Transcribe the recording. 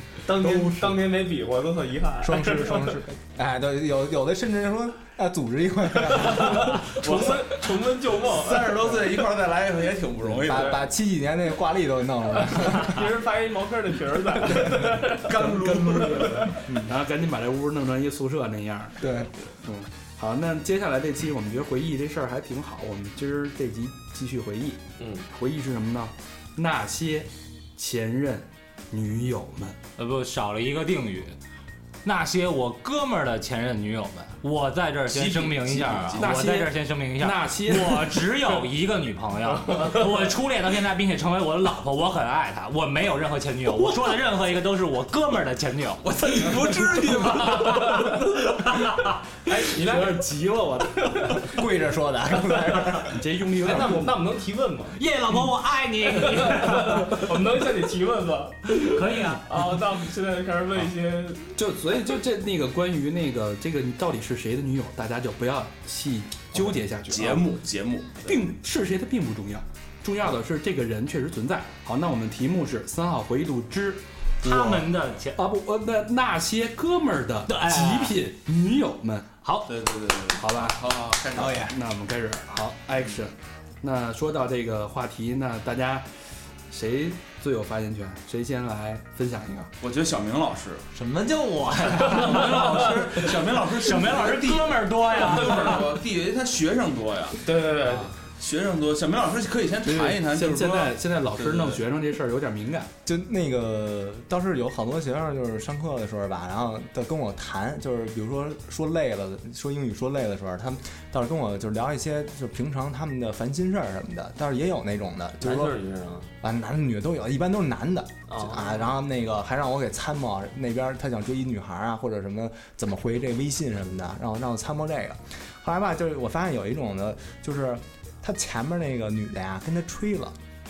当年当年没比过，都很遗憾。双尸双尸，哎，对，有有的甚至说，哎，组织一块 重温重温 旧梦， 三十多岁一块儿再来一回也挺不容易把 的，把七几年那个挂历都弄了。一人发一毛根的皮儿在。干撸然后赶紧把这屋弄成一宿舍那样儿。对，嗯，好，那接下来这期我们觉得回忆这事儿还挺好，我们今儿这集继续回忆。嗯，回忆是什么呢？那些前任女友们。呃，不，少了一个定语。那些我哥们儿的前任女友们，我在这儿先声明一下啊集体集，体我在这儿先声明一下，那些我只有一个女朋 友，我初恋到现在，并且成为我的老婆，我很爱她，我没有任何前 女友。我说的任何一个都是我哥们儿的前女友。我操，你不至于吧？哎，你俩有点急了，我跪着说的，刚才是 你这用力有 哎点那过我猛。那我们能提 问吗？耶，老婆，我爱你。我们能向你提问吗？ 可以啊，啊，那我们现在开始问一些就所以就这那个关于那个这个你到底是谁的女友，大家就不要细纠结下去啊。 节目节目，并是谁的并不重要，重要的是这个人确实存在。好，那我们题目是《三好回忆录之他们的前啊不呃那那些哥们儿的对哎极品女友们》，好，对对对对，好吧？好好好开始导演。那我们开始，好，action。那说到这个话题，那大家谁最有发言权，谁先来分享一个？我觉得小明老师，什么叫我呀？小明老师，小明老师，小明老师哥们儿多呀，哥们儿多，弟弟他学生多呀，对对对，学生多。小明老师可以先谈一谈，就现是现说在现在老师弄学生这事儿有点敏感，就那个倒是有好多学生，就是上课的时候吧，然后他跟我谈，就是比如说说累了，说英语说累的时候，他们倒是跟我就是聊一些就是平常他们的烦心事儿什么的，倒是也有那种的，就是说女生，啊男的女的都有，一般都是男的啊，啊，然后那个还让我给参谋那边他想追一女孩啊，或者什么怎么回这微信什么的，让我让我参谋这个。后来吧，就是我发现有一种的，就是他前面那个女的呀跟他吹了，